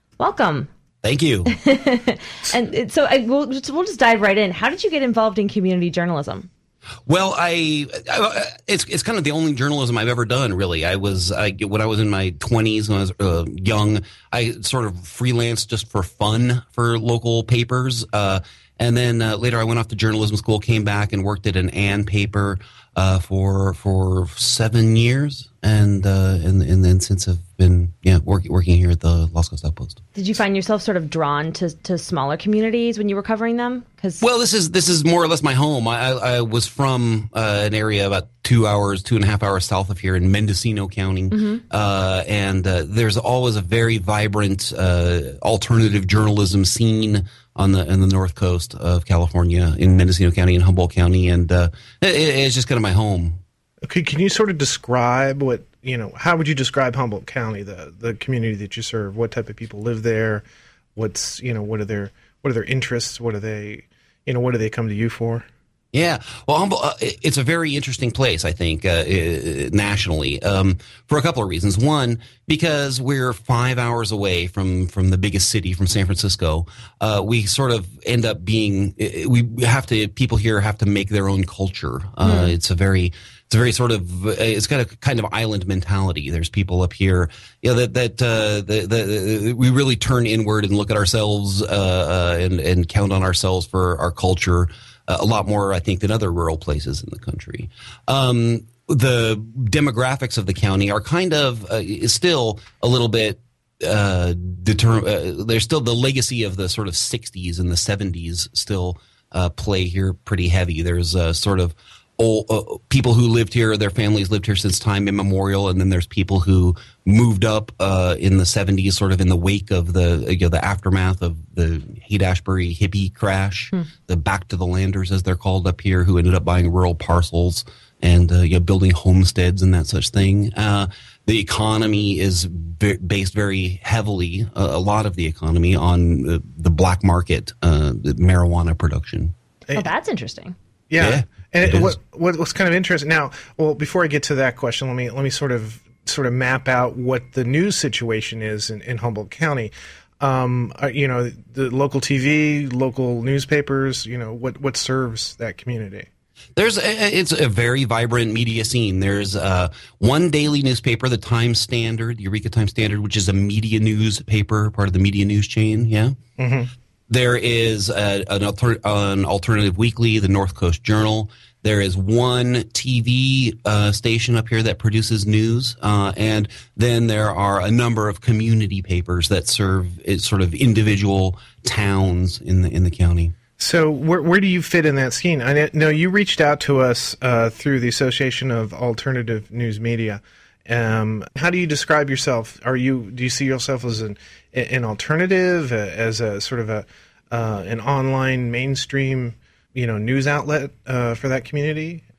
Welcome. Thank you. and so I, we'll, we'll just dive right in. How did you get involved in community journalism? Well, I, I, it's it's kind of the only journalism I've ever done. Really, I was I, when I was in my twenties when I was uh, young. I sort of freelanced just for fun for local papers, uh, and then uh, later I went off to journalism school, came back and worked at an AAN paper uh, for for seven years, and uh, and and then since I've been yeah working working here at the Lost Coast Outpost. Did you find yourself sort of drawn to, to smaller communities when you were covering them? Because well, this is this is more or less my home. I, I, I was from uh, an area about two hours, two and a half hours south of here in Mendocino County, mm-hmm. uh, and uh, there's always a very vibrant uh, alternative journalism scene on the in the north coast of California in Mendocino County and Humboldt County, and uh, it, it's just kind of my home. Okay, can you sort of describe what you know? How would you describe Humboldt County, the the community that you serve? What type of people live there? What's you know what are their what are their interests? What are they you know what do they come to you for? Yeah, well, Humboldt, uh, it's a very interesting place, I think, uh, uh, nationally, um, for a couple of reasons. One, because we're five hours away from from the biggest city, from San Francisco. Uh, we sort of end up being we have to people here have to make their own culture. Mm. It's a very it's a very sort of it's got a kind of island mentality. There's people up here, you know, that that uh, the, the, we really turn inward and look at ourselves uh, uh, and and count on ourselves for our culture uh, a lot more, I think, than other rural places in the country. Um, the demographics of the county are kind of uh, still a little bit uh, determ- uh, there's still the legacy of the sort of 60s and the 70s still uh, play here pretty heavy. There's a sort of old, uh, people who lived here, their families lived here since time immemorial, and then there's people who moved up uh, in the 70s, sort of in the wake of the you know, the aftermath of the Haight Ashbury hippie crash, hmm. the back to the landers as they're called up here, who ended up buying rural parcels and uh, you know, building homesteads and that such thing. Uh, the economy is based very heavily, uh, a lot of the economy, on the black market uh, marijuana production. Oh, that's interesting. Yeah. yeah. And what, what what's kind of interesting now? Well, before I get to that question, let me let me sort of sort of map out what the news situation is in, in Humboldt County. Um, uh, you know, the local TV, local newspapers. You know, what what serves that community. There's a, it's a very vibrant media scene. There's uh, one daily newspaper, the Times Standard, the Eureka Times Standard, which is a media newspaper, part of the MediaNews chain. Yeah. Mm-hmm. There is a, an, alter, an, alternative weekly, the North Coast Journal. There is one TV uh, station up here that produces news, uh, and then there are a number of community papers that serve sort of individual towns in the in the county. So where where do you fit in that scheme? I know you reached out to us uh, through the Association of Alternative News Media. Um, how do you describe yourself? Are you do you see yourself as an an alternative, as a sort of a uh, an online mainstream, you know, news outlet uh, for that community?